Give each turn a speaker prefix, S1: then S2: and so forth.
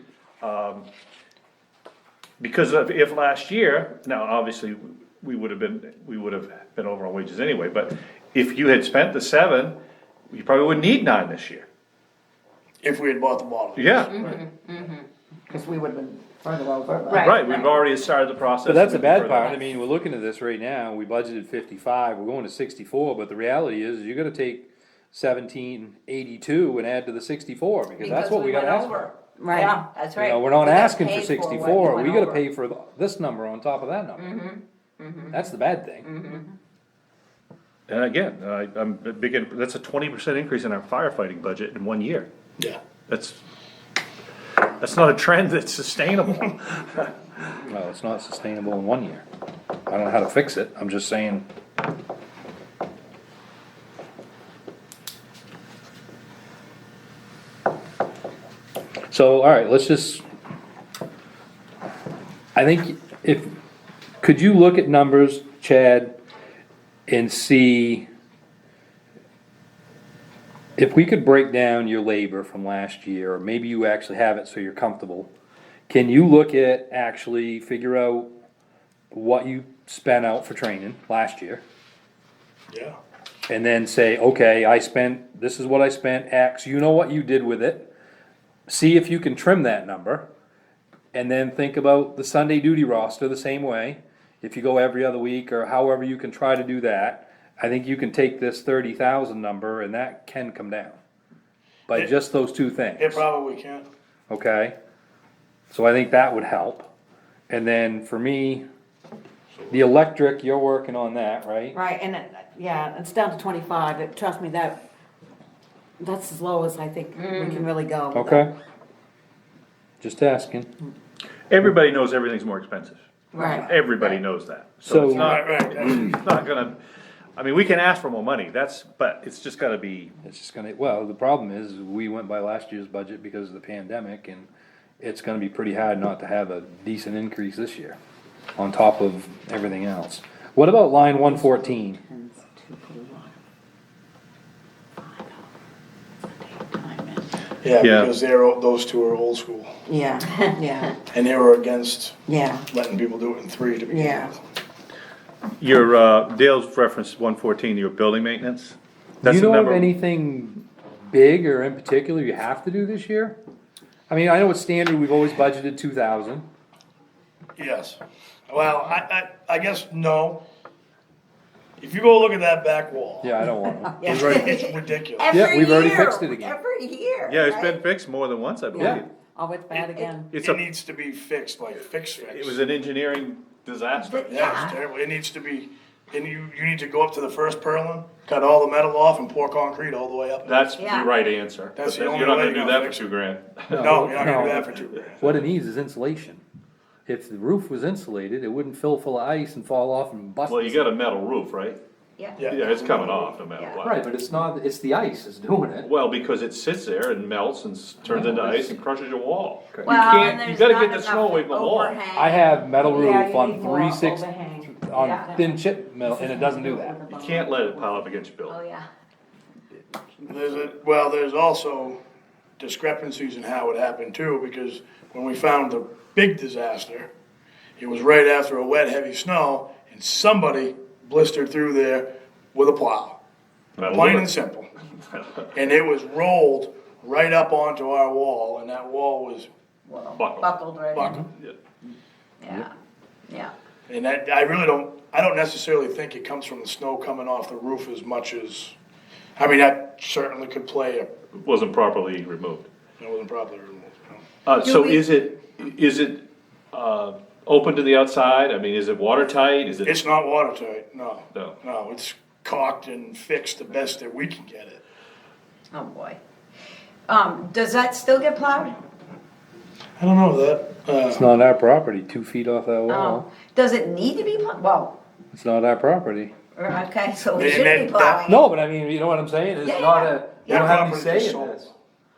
S1: Um, Because of, if last year, now, obviously, we would have been, we would have been over on wages anyway, but if you had spent the seven, you probably wouldn't need nine this year,
S2: If we had bought the bottle.
S1: yeah,
S3: Cause we would've been further over. but-
S4: Right.
S1: right, we've already started the process.
S5: But that's the
S1: of
S5: bad
S1: further-
S5: part, I mean, we're looking at this right now, we budgeted fifty-five, we're going to sixty-four, but the reality is, you're gonna take seventeen eighty-two and add to the sixty-four, because that's what we gotta ask for.
S4: Right. Yeah, that's
S5: You
S4: right.
S5: know, we're
S4: We
S5: not
S4: got
S5: asking for
S4: paid what
S5: sixty-four, we
S4: went
S5: gotta
S4: over.
S5: pay for this number on top of that number. That's the bad thing,
S1: And again, I, I'm a big, in- that's a twenty percent increase in our firefighting budget in one year,
S2: Yeah.
S1: that's, that's not a trend that's sustainable.
S5: no, it's not sustainable in one year. I don't know how to fix it, I'm just saying, So, alright, let's just. I think if, could you look at numbers, Chad, and see? If we could break down your labor from last year, or maybe you actually have it so you're comfortable. Can you look at, actually figure out what you spent out for training last year?
S2: Yeah.
S5: and then say, okay, I spent, this is what I spent, X, you know what you did with it. See if you can trim that number, and then think about the Sunday duty roster the same way. If you go every other week, or however you can try to do that, I think you can take this thirty thousand number and that can come down. By just those two things
S2: It probably can.
S5: okay? So I think that would help. And then for me, the electric, you're working on that, right?
S3: Right, and it, yeah, it's down to twenty-five, it, trust me, that, that's as low as I think we can really go.
S5: Okay? Just asking.
S1: Everybody knows everything's more expensive,
S3: Right,
S1: everybody knows that, so it's
S5: So-
S1: not,
S2: Right, right, right.
S1: It's not gonna, I mean, we can ask for more money, that's, but it's just gotta be,
S5: It's just gonna, well, the problem is, we went by last year's budget because of the pandemic and it's gonna be pretty hard not to have a decent increase this year on top of everything else. What about line one fourteen?
S2: Yeah,
S1: Yeah.
S2: because they're, o- those two are old school,
S3: yeah, yeah,
S2: and they were against
S3: yeah,
S2: letting people do it in three to begin
S3: Yeah.
S2: with.
S1: your, uh, Dale's reference one fourteen, your building maintenance.
S5: Do
S1: That's
S5: you
S1: the
S5: know of
S1: number-
S5: anything big or in particular you have to do this year? I mean, I know it's standard, we've always budgeted two thousand.
S2: Yes. Well, I, I, I guess no. If you go look at that back wall,
S5: Yeah, I don't want to.
S2: it's, right- it's ridiculous.
S4: Every
S5: we've already
S4: year,
S5: fixed it again.
S4: Every year.
S1: Yeah, it's
S4: right?
S1: been fixed more than once, I
S5: Yeah.
S1: believe.
S3: oh, it's bad again,
S1: It's
S2: It
S1: a,
S2: needs to be fixed, like fix fix.
S1: it was an engineering disaster.
S4: But-
S2: Yeah, it's
S4: Yeah,
S2: terrible. It needs to be, and you, you need to go up to the first purlin, cut all the metal off and pour concrete all the way up.
S1: That's the
S4: Yeah.
S1: right answer.
S2: That's the
S1: You're
S2: only
S1: not
S2: way
S1: gonna
S2: you
S1: do
S2: know.
S1: that for two grand.
S2: No, you're not gonna do that for two grand.
S5: What it needs is insulation. If the roof was insulated, it wouldn't fill full of ice and fall off and bust.
S1: Well, you got a metal roof, right?
S4: yeah.
S2: Yeah.
S1: Yeah, it's coming off no matter what.
S5: Right, but it's not, it's the ice is doing it.
S1: Well, because it sits there and melts and s- turns into ice and crushes your wall. You
S4: Well, and
S1: can't, you
S4: there's
S1: gotta
S4: not
S1: get the
S4: enough
S1: snow away from the wall.
S4: overhang.
S5: I have metal
S3: Yeah,
S5: roof
S3: you
S5: on
S3: need more
S5: three six,
S3: overhang.
S5: on
S4: Yeah.
S5: thin chip metal, and it doesn't do that.
S1: You can't let it pile up against your
S4: Oh,
S1: building.
S4: yeah.
S2: There's a, well, there's also discrepancies in how it happened too, because when we found the big disaster, it was right after a wet, heavy snow, and somebody blistered through there with a plow,
S1: Metal
S2: plain
S1: roof.
S2: and simple. And it was rolled right up onto our wall, and that wall was
S4: Well,
S1: Buckle.
S4: Buckled right in.
S2: buckled.
S1: Yeah.
S4: Yeah, yeah.
S2: And that, I really don't, I don't necessarily think it comes from the snow coming off the roof as much as, I mean, that certainly could play, a-
S1: It Wasn't properly removed.
S2: it wasn't probably removed. no.
S1: Uh,
S4: Do
S1: so
S4: we-
S1: is it, is it, uh, open to the outside? I mean, is it watertight? Is it?
S2: It's not watertight, no.
S1: No.
S2: No, it's caulked and fixed the best that we can get it.
S4: Oh, boy. Um, does that still get plowed?
S2: I don't know that,
S5: It's
S2: uh,
S5: not our property, two feet off that
S4: Oh,
S5: wall,
S4: does it need to be plowed? Well, uh,
S5: it's not our property.
S4: okay, so we
S2: And
S4: should be
S2: that- that-
S4: plowing.
S5: No, but I mean, you know what I'm saying, it's
S4: Yeah,
S5: not
S4: yeah.
S5: a, you
S2: That
S5: don't have any
S2: property
S5: say
S2: is
S5: in
S2: sold.
S5: this.